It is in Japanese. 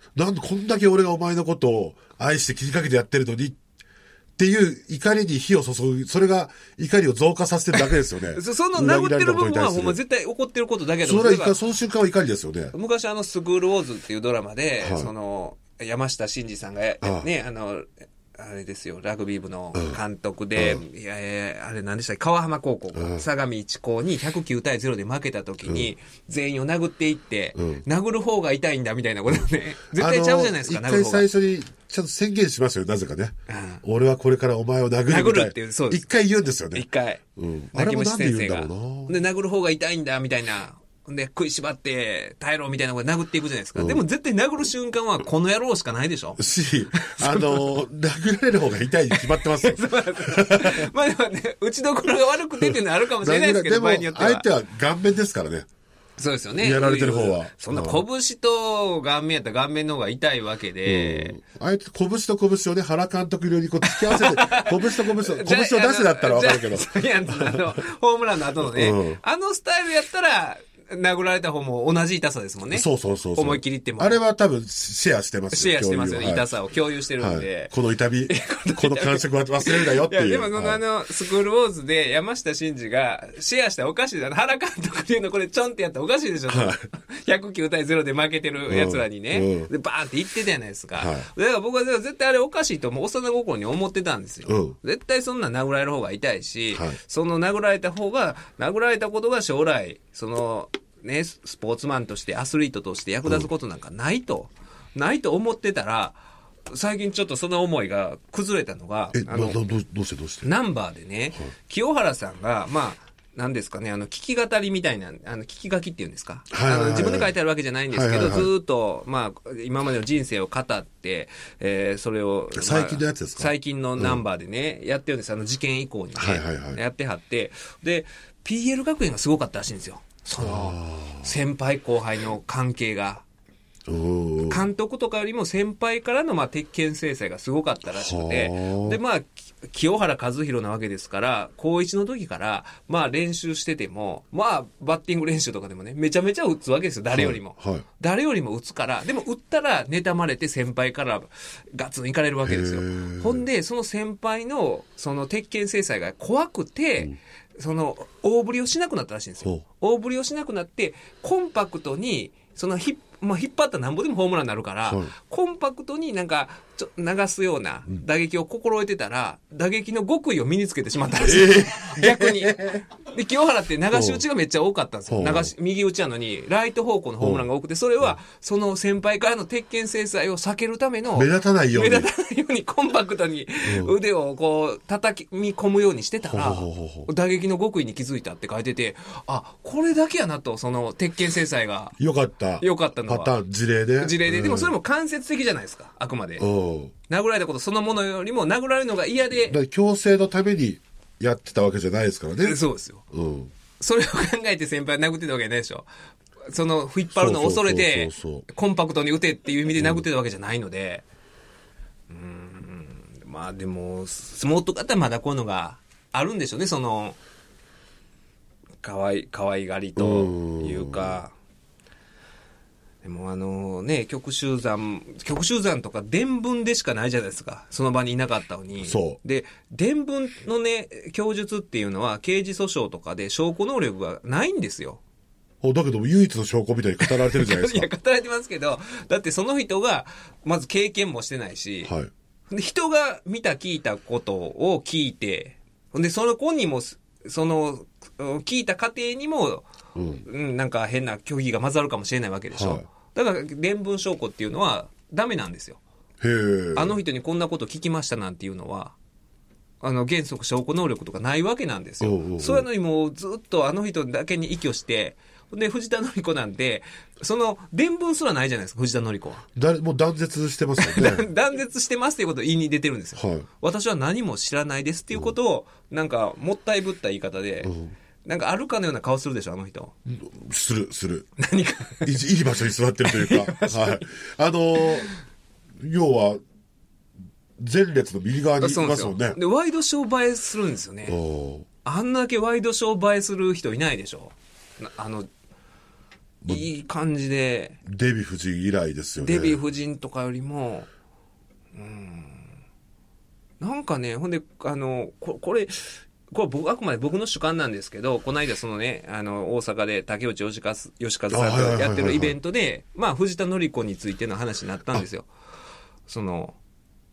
なんでこんだけ俺がお前のことを愛して気にかけてやってるのに、っていう怒りに火を注ぐ、それが怒りを増加させてるだけですよね。そその殴ってる部分はほんま絶絶対怒ってることだけだとそ思れうはんです怒りよ。その瞬間は怒りですよね。昔あの、スクールウォーズっていうドラマで、はいその、山下真司さんが、えああね、あの、あれですよ、ラグビー部の監督で、いやえーあれ何でしたっけ、川浜高校、うん相模一高に109対0で負けた時に、全員を殴っていって、うん殴る方が痛いんだみたいなことね、絶対ちゃうじゃないですか、あの殴る一回方が最。初にちゃんと宣言しますよね、なぜかね。俺はこれからお前を殴るみたい。殴るっていうそうです一回言うんですよね一。回。うんあ泣れき虫もなんで先言生うんだが。ろうで、殴る方が痛いんだ、みたいな。で、食いしばって、耐えろ、みたいなことで殴っていくじゃないですか。でも絶対殴る瞬間は、この野郎しかないで しょな。。し、あの、殴られる方が痛いに決まってますよ。まあでもね、打ちどころが悪くてっていうのはあるか もしれないですけ殴らど、場合れによでっも、ては。相手は顔面ですからね。そうですよね。やられてる方はそんな拳と顔面やったら顔面の方が痛いわけで。あえて拳と拳をね、原監督流にこう突き合わ せて、拳と拳を、拳を出せだったらわかるけど。 ジャイアンツのあの、ホームランの後のね、うんあのスタイルやったら、殴られた方も同じ痛さですもんね。そうそうそうそう。思い切りってもあれは多分シェアしてますシよェアしてますよね、共有は痛さを共有してるんはいで。この痛 み、この感触は忘れるなよっいてや、いう。でもこのはあいの、スクールウォーズで山下真司がシェアしたおかしいだな。原監督っていうのこれちょんってやったらおかしいでしょ。109対0で負けてる奴らにうんねう。んで、バーンって言ってたじゃないですか。はだいから僕は絶対あれおかしいともう幼心に思ってたんですよ。うん絶対そんな殴られる方が痛いし、はいその殴られた方が、殴られたことが将来、その、ね、ススポーツマンとしてアスリートとして役立つことなんかないと、ないと思ってたら、最近ちょっとその思いが崩れたのが、え、あな、のな、どうどうしてどうしてナンバーでね、清原さんが、まあ、なんですかね、あの、聞き語りみたいな、あの、聞き書きっていうんですか。はいはいはいあの自分で書いてあるわけじゃないんですけはいど、はいはいずーっと、まあ、今までの人生を語って、えーそれを、まあ最近のやつですか最近のナンバーでね、やってるんです。あの、事件以降にね、はいはいはいやってはって、で、PL 学園がすごかったらしいんですよ。その、先輩後輩の関係が。うん。監督とかよりも先輩からのまあ鉄拳制裁がすごかったらしくてはあ、でまあ、き清原和博なわけですから、高1の時からまあ練習してても、まあバッティング練習とかでもね、めちゃめちゃ打つわけですよ、誰よりも。はいはい誰よりも打つから、でも打ったら妬まれて先輩からガツンいかれるわけですよへー。ほんで、その先輩のその鉄拳制裁が怖くて、その大振りをしなくなったらしいんですよ。ほう大振りをしなくなって、コンパクトに、そのひ、まあ、引っ張ったらなんぼでもホームランになるから、はいコンパクトになんか、ちょ、流すような打撃を心得てたら、打撃の極意を身につけてしまったんですよ。逆に。で、清原って流し打ちがめっちゃ多かったんですよ。ほう流し、右打ちなのに、ライト方向のホームランが多くて、それは、その先輩からの鉄拳制裁を避けるための、目立たないように。目立たないようにコンパクトに腕をこう叩き込むようにしてたらほうほうほうほ、打撃の極意に気づいたって書いてて、あ、これだけやなと、その鉄拳制裁が、よかった。よかったのパはターン、事例ね。事例で、でもそれも。も間接的じゃないですか、あくまでう。ん。殴られたことそのものよりも殴られるのが嫌でだ、から強制のためにやってたわけじゃないですからね。そうですよ。うん。それを考えて先輩殴ってたわけじゃないでしょ。その、引っ張るのを恐れてそうそうそうそう、コンパクトに打てっていう意味で殴ってたわけじゃないので。うーん。まあでも、相撲とかだったらまだこういうのがあるんでしょうね、その、かわい、かわいがりというか。でもあのね、曲集山、曲集山とか伝聞でしかないじゃないですか。その場にいなかったのに。そうで、伝聞のね、供述っていうのは刑事訴訟とかで証拠能力がないんですよ。おだけど唯一の証拠みたいに語られてるじゃないで すいや、か。語られてますけど、だってその人が、まず経験もしてないし、はい。で人が見た聞いたことを聞いて、ほんで、その子にも、その、うん聞いた過程にも、うん。うん、なんか変な虚偽が混ざるかもしれないわけでしょ。はいだから、伝聞証拠っていうのはダメなんですよ。へえ。あの人にこんなこと聞きましたなんていうのは、あの原則証拠能力とかないわけなんですよ。おうおうおうそういうのにもうずっとあの人だけに依拠して、で、藤田紀子なんて、その、伝聞すらないじゃないですか、藤田紀子は。。誰もう断絶してますよね 断絶してますっていうことを言いに出てるんですよ。はい私は何も知らないですっていうことを、なんか、もったいぶった言い方で、なんかあるかのような顔するでしょ、あの人。する、する。何か。いいい場所に座ってるとい うか、はい。あのー要は、前列の右側にいますそうなんですもよ。んね。で、ワイドショー映えするんですよね。おーあんだけワイドショー映えする人いないでしょなあの、いい感じで、デヴィ夫人以来ですよね。デヴィ夫人とかよりも、うん。なんかね、ほんで、あの、ここれ、これ僕、あくまで僕の主観なんですけど、この間そのね、あの、大阪で竹内義和義和あさはいはいはいんはいとやってるイベントで、まあ、藤田紀子についての話になったんですよ。その、